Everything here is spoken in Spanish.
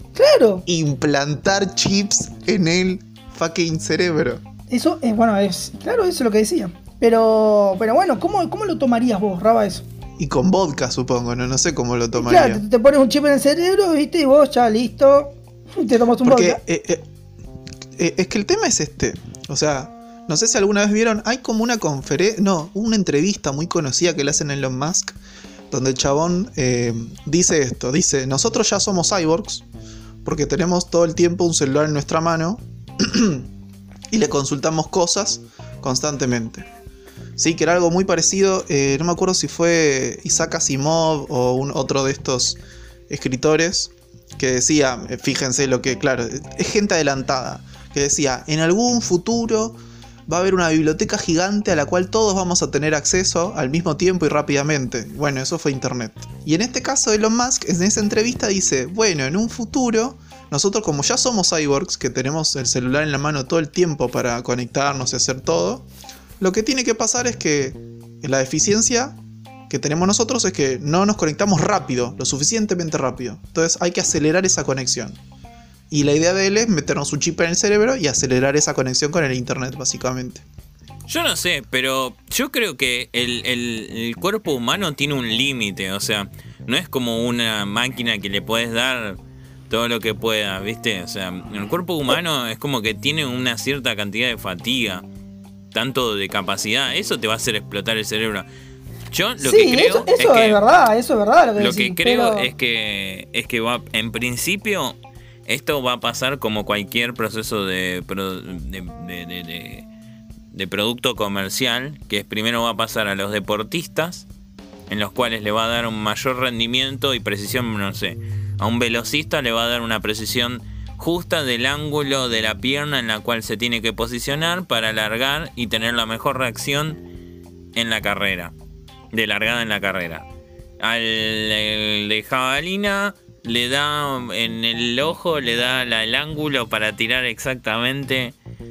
Claro. Implantar chips en el fucking cerebro. Eso es, bueno, es. Claro, eso es lo que decía. Pero, pero bueno, ¿cómo, cómo lo tomarías vos, Raba, eso? Y con vodka, supongo, no, no sé cómo lo tomaría. Claro, te, pones un chip en el cerebro, viste, y vos ya listo. Te tomas un vodka. Eh, eh, eh, es que el tema es este. O sea, no sé si alguna vez vieron, hay como una conferencia, no, una entrevista muy conocida que le hacen a Elon Musk, donde el chabón dice esto, dice, nosotros ya somos cyborgs, porque tenemos todo el tiempo un celular en nuestra mano y le consultamos cosas constantemente. Sí, que era algo muy parecido, eh, no me acuerdo si fue Isaac Asimov o un, otro de estos escritores que decía, eh, fíjense lo que, claro, es gente adelantada, que decía, en algún futuro va a haber una biblioteca gigante a la cual todos vamos a tener acceso al mismo tiempo y rápidamente. Bueno, eso fue Internet. Y en este caso Elon Musk en esa entrevista dice, bueno, en un futuro, nosotros como ya somos cyborgs, que tenemos el celular en la mano todo el tiempo para conectarnos y hacer todo, lo que tiene que pasar es que la deficiencia que tenemos nosotros es que no nos conectamos rápido, lo suficientemente rápido. Entonces hay que acelerar esa conexión. Y la idea de él es meternos un chip en el cerebro y acelerar esa conexión con el internet, básicamente. Yo no sé, pero yo creo que el, cuerpo humano tiene un límite, o sea, no es como una máquina que le puedes dar todo lo que pueda, ¿viste? O sea, el cuerpo humano es como que tiene una cierta cantidad de fatiga, tanto de capacidad, eso te va a hacer explotar el cerebro. Yo lo que creo eso, es, verdad, eso es verdad. Lo que, creo es que es que va, en principio esto va a pasar como cualquier proceso de, de, producto comercial, que primero va a pasar a los deportistas en los cuales le va a dar un mayor rendimiento y precisión, no sé. A un velocista le va a dar una precisión justa del ángulo de la pierna en la cual se tiene que posicionar para alargar y tener la mejor reacción en la carrera, de largada en la carrera. Al de jabalina le da en el ojo, le da el ángulo para tirar exactamente